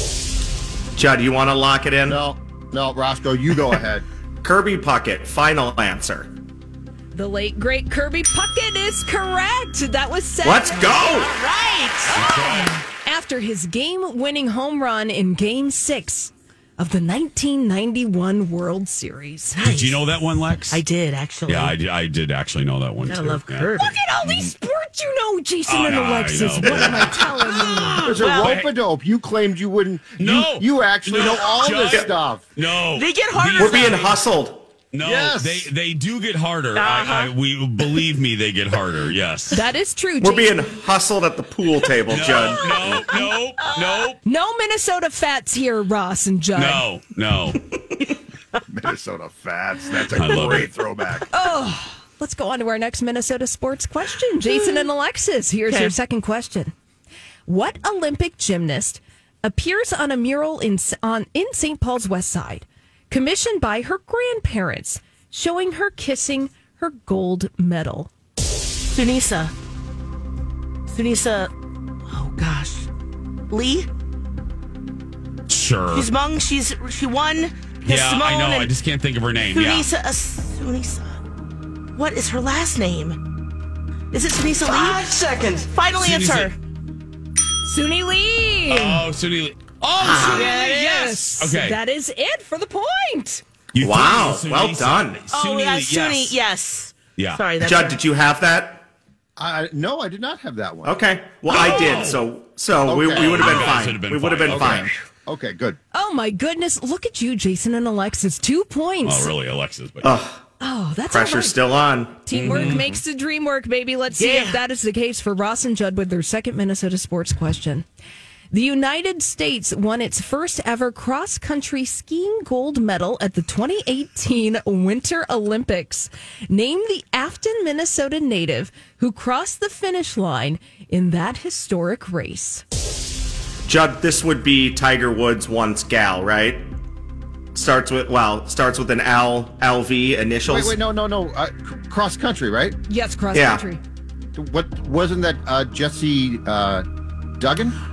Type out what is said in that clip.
Judd, you want to lock it in? No, no, Roscoe, you go ahead. Kirby Puckett, final answer. The late great Kirby Puckett is correct. That was said. Let's go. Right. after his game winning home run in game six. of the 1991 World Series. Did you know that one, Lex? I did actually. Yeah, I, did- I did actually know that one Gotta too. love Yeah. Kirby. Look at all these sports you know, Jason Oh, and no, I Alexis. know. What am I telling you? There's Well- a rope a dope. You claimed you wouldn't. you- No, You, actually No, know all this Judge. stuff. No, They get harder. We're being hustled. No, Yes. they they do get harder. I, I, Uh-huh. we believe me, they get harder. Yes. That is true. We're Jason. being hustled at the pool table, Judd. No, no, no, no Minnesota fats here, Ross and Uh, Judd. no, no. Minnesota Fats. That's a I love great it. throwback. Let's go on to our next Minnesota sports question. Jason and Alexis, here's Okay. your second question. What Olympic gymnast appears on a mural in on in St. Paul's West Side, commissioned by her grandparents, showing her kissing her gold medal? Sunisa. Sunisa. Oh gosh. Lee. Sure. She's Hmong. She's she won. Uh. Yeah, Simone I know. I and just can't think of her name. Yeah. Sunisa. uh, Sunisa. What is her last name? Is it Sunisa Uh, Lee? seconds. Finally, it's Sunisa- her. Suni Lee. Oh, Suni. Ah. Oh, Suni. yes. Okay. That is it for the point. You think Wow, it's well Sunisa. done. Oh Suni, yeah, yes. Suni. Yes. Yeah. Sorry, that's Judd, did you have that? I, no, I did not have that one. Okay. Well, I did. So so we, Okay. we would have You been guys fine. would've been we would have been fine. fine. Okay, good. Oh my goodness! Look at you, Jason and Alexis. Two points. Oh, really, Alexis? But Oh, that's all Pressure's right. still on. Teamwork Mm-hmm. makes the dream work, baby. Let's see Yeah. if that is the case for Ross and Judd with their second Minnesota sports question. The United States won its first ever cross country skiing gold medal at the 2018 Winter Olympics. Name the Afton, Minnesota native who crossed the finish line in that historic race. Judd, this would be Tiger Woods once gal, right? Starts with well, starts with an L L V initials. Wait, wait, no, no, no. Uh, c- cross country, right? Yes, cross Yeah. country. What wasn't that uh, Jesse uh, Duggan?